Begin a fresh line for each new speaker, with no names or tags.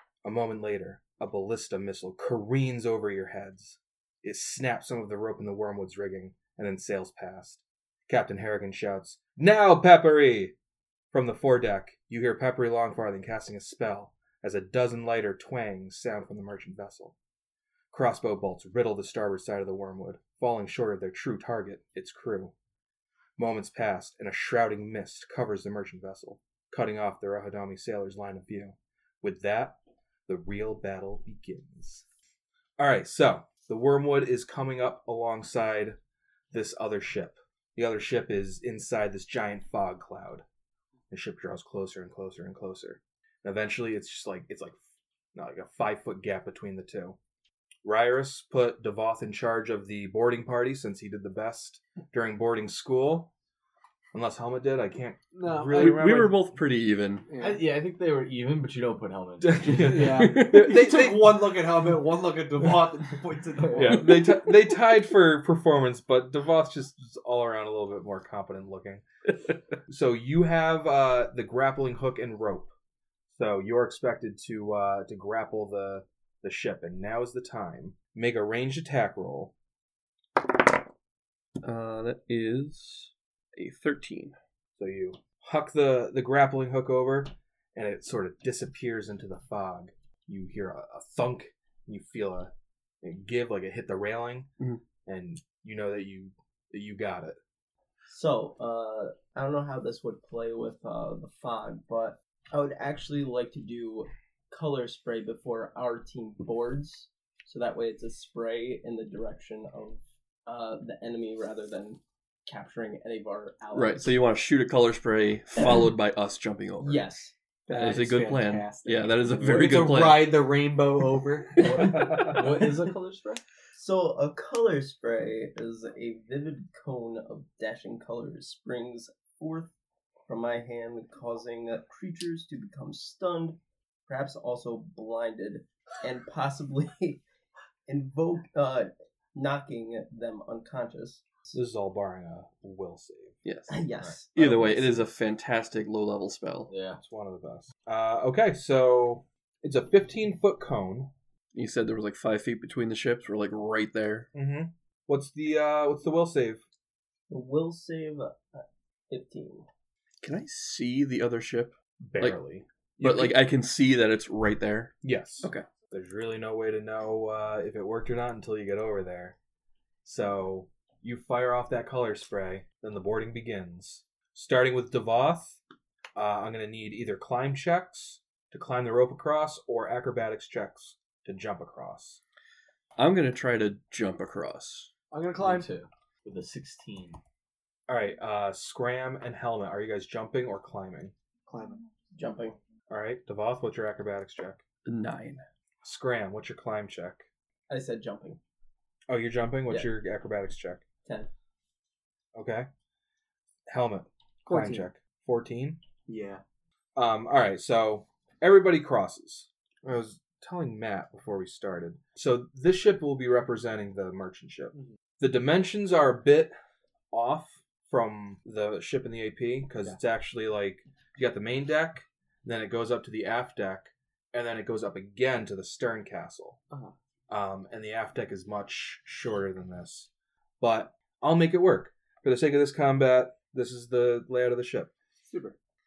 A moment later, a ballista missile careens over your heads. It snaps some of the rope in the wormwood's rigging and then sails past. Captain Harrigan shouts, Now, Peppery! From the foredeck, you hear Peppery Longfarthing casting a spell as a dozen lighter twangs sound from the merchant vessel. Crossbow bolts riddle the starboard side of the wormwood, falling short of their true target, its crew. Moments pass, and a shrouding mist covers the merchant vessel, cutting off the Rahadami sailors' line of view. With that, the real battle begins. All right, so the Wormwood is coming up alongside this other ship. The other ship is inside this giant fog cloud. The ship draws closer and closer and closer. And eventually, it's just like it's like not like a five foot gap between the two. Ryrus put Devoth in charge of the boarding party since he did the best during boarding school. Unless Helmet did, I can't
no.
really
We,
I-
we
remember-
were both pretty even.
I, yeah, I think they were even, but you don't put helmet.
Yeah. they took one look at helmet, one look at Devoth, and pointed the
yeah,
wall.
they t- they tied for performance, but Devoth just is all around a little bit more competent looking. so you have uh, the grappling hook and rope. So you're expected to uh, to grapple the the ship, and now is the time. Make a ranged attack roll.
Uh, that is a 13.
So you huck the the grappling hook over, and it sort of disappears into the fog. You hear a, a thunk, and you feel a, it give like it hit the railing,
Mhm.
and you know that you that you got it.
So, uh, I don't know how this would play with uh, the fog, but I would actually like to do color spray before our team boards, so that way it's a spray in the direction of uh, the enemy rather than capturing any of our allies.
Right. So you want to shoot a color spray followed by us jumping over.
yes,
that is, a good
fantastic.
plan. Yeah, that is a very
It's
good
a
plan.
ride the rainbow over.
what is a color spray?
So, a color spray is a vivid cone of dashing colors springs forth from my hand, causing creatures to become stunned, perhaps also blinded, and possibly invoke, uh, knocking them unconscious.
This is all barring a will save.
Yes.
yes.
Either way, it is a fantastic low level spell.
Yeah.
That's one of the best. Uh, okay, so it's a 15 foot cone.
You said there was like five feet between the ships. We're like right there.
Mm-hmm. What's the uh, what's the will save?
The will save uh, 15.
Can I see the other ship?
Barely.
But like I can see that it's right there.
yes.
Okay.
There's really no way to know uh, if it worked or not until you get over there. So you fire off that color spray, then the boarding begins. Starting with Devoth, uh, I'm going to need either climb checks to climb the rope across or acrobatics checks to jump across.
I'm gonna try to jump across.
I'm gonna
Climb
climb.
two with a sixteen.
All right, uh, Scram and Helmet, are you guys jumping or climbing?
Climbing.
Jumping.
All right, Devoth, what's your acrobatics check?
Nine.
Scram, what's your climb check?
I said jumping.
Oh, you're jumping? What's your acrobatics check?
Ten.
Okay. Helmet, climb
14.
check. 14?
Yeah.
Um, all right, so everybody crosses. I was telling Matt before we started. So this ship will be representing the merchant ship.
Mhm.
The dimensions are a bit off from the ship in the AP because it's actually like you got the main deck, then it goes up to the aft deck, and then it goes up again to the stern castle.
Uh-huh.
Um, and the aft deck is much shorter than this, but I'll make it work for the sake of this combat. This is the layout of the ship.
Super.